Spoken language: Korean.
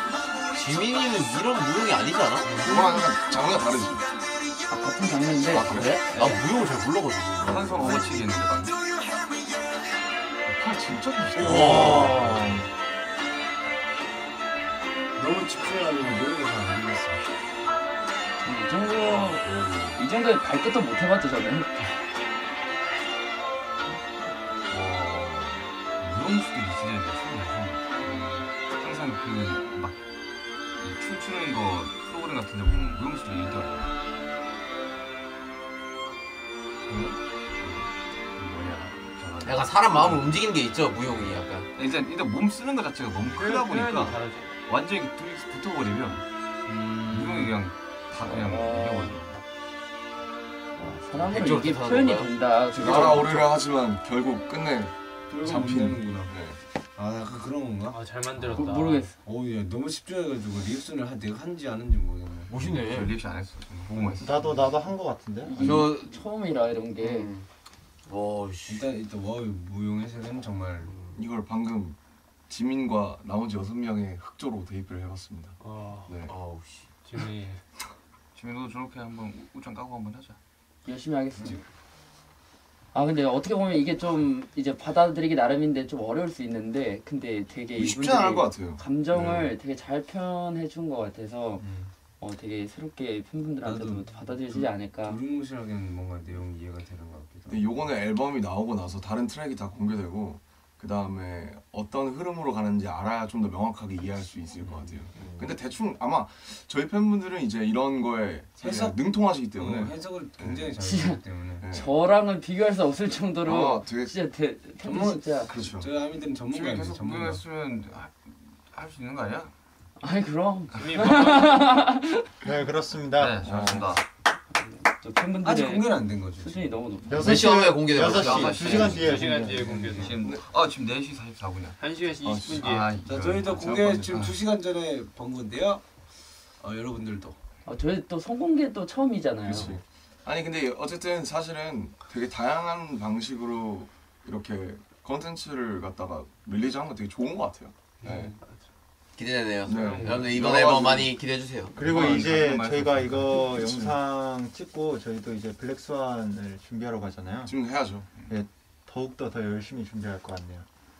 지민이는 이런 무용이 아니지 않아? 그거랑 장르가 다르지. 아, 같은 장르인데. 아 그래? 난 무용을 잘 몰라가지고. 한손 어머치기 했는데 방금. 팔 진짜 비슷해. 와. 너무 집중해가지고 노래가 잘안 들렸어. 이 정도 이 정도에 발끝도 못 해봤죠 저는. 무용수들이 진짜 잘 항상 그 막 춤추는 거 프로그램 같은 데 보면 무용수들이 있더라고. 뭐냐 약간 사람 마음을 움직이는 게 있죠 무용이 약간. 일단 일단 몸 쓰는 거 자체가 너무 크다 보니까 완전히 그 둘이 붙어버리면 무용이 그냥 다 그냥 이겨버려 사람은 이게 표현이 된다. 날아오르려 하지만 결국 끝내 잡히는구나. 네. 아, 약간 그런 건가? 아 잘 만들었다. 모- 모르겠어. 어우, 야, 너무 집중해가지고 리액션을 한, 내가 한지 안 한지 모르겠네. 저 멋있네. 리액션 안 했어. 보고만 했어. 나도 나도 한 거 같은데. 저 처음이라 이런 게 음. 와. 일단 일단 와 무용해서는 정말 이걸 방금 지민과 나머지 여섯 명의 흑조로 대입을 해봤습니다. 아 네. 아우 씨. 지민이 지민도 저렇게 한번 우장 까고 한번 하자. 열심히 하겠습니다. 아 근데 어떻게 보면 이게 좀 이제 받아들이기 나름인데 좀 어려울 수 있는데 근데 되게 쉽지 않을 것 같아요. 감정을 되게 잘 표현해 준 것 같아서 음. 어 되게 새롭게 팬분들한테도 받아들여지지 않을까. 두루뭉실하게는 뭔가 내용이 이해가 되는 것 같기도 근데 요거는 앨범이 나오고 나서 다른 트랙이 다 공개되고 그 다음에 어떤 흐름으로 가는지 알아야 좀 더 명확하게 이해할 수 있을 것 같아요. 근데 대충 아마 저희 팬분들은 이제 이런 거에 해석? 능통하시기 때문에 해석을 굉장히 잘 진짜. 하기 때문에 네. 저랑은 비교할 수 없을 정도로 아, 되게 진짜 대, 전문- 진짜 그렇죠. 저희 아미들은 전문가인데 계속 전문가 공연했으면 할 수 있는 거 아니야? 아이 그럼 네 그렇습니다. 네, 잘했습니다. 저 팬분들의 아직 공개는 안 된 거죠 수준이 너무 높아. 몇 시간에 공개돼요? 6시, 여섯 2시간 시. 뒤에. 2시간 공개. 뒤에 공개돼. 지금 아 지금 4시 44분이야. 1시간 아, 20분 뒤에. 아, 자 이거 저희도 공개 지금 때- 2시간 전에 본 건데요 어, 여러분들도 아, 저희 또 성공개 또 처음이잖아요. 그렇지. 아니 근데 어쨌든 사실은 되게 다양한 방식으로 이렇게 컨텐츠를 갖다가 릴리즈한 거 되게 좋은 것 같아요. 네. 기대되네요. 네. 여러분들 이번 앨범 가지- 많이 기대해 주세요. 그리고 아, 이제 저희가 이거 그치. 영상 찍고 저희도 이제 블랙스완을 준비하러 가잖아요. 지금 해야죠. 더욱더 더 열심히 준비할 것 같네요.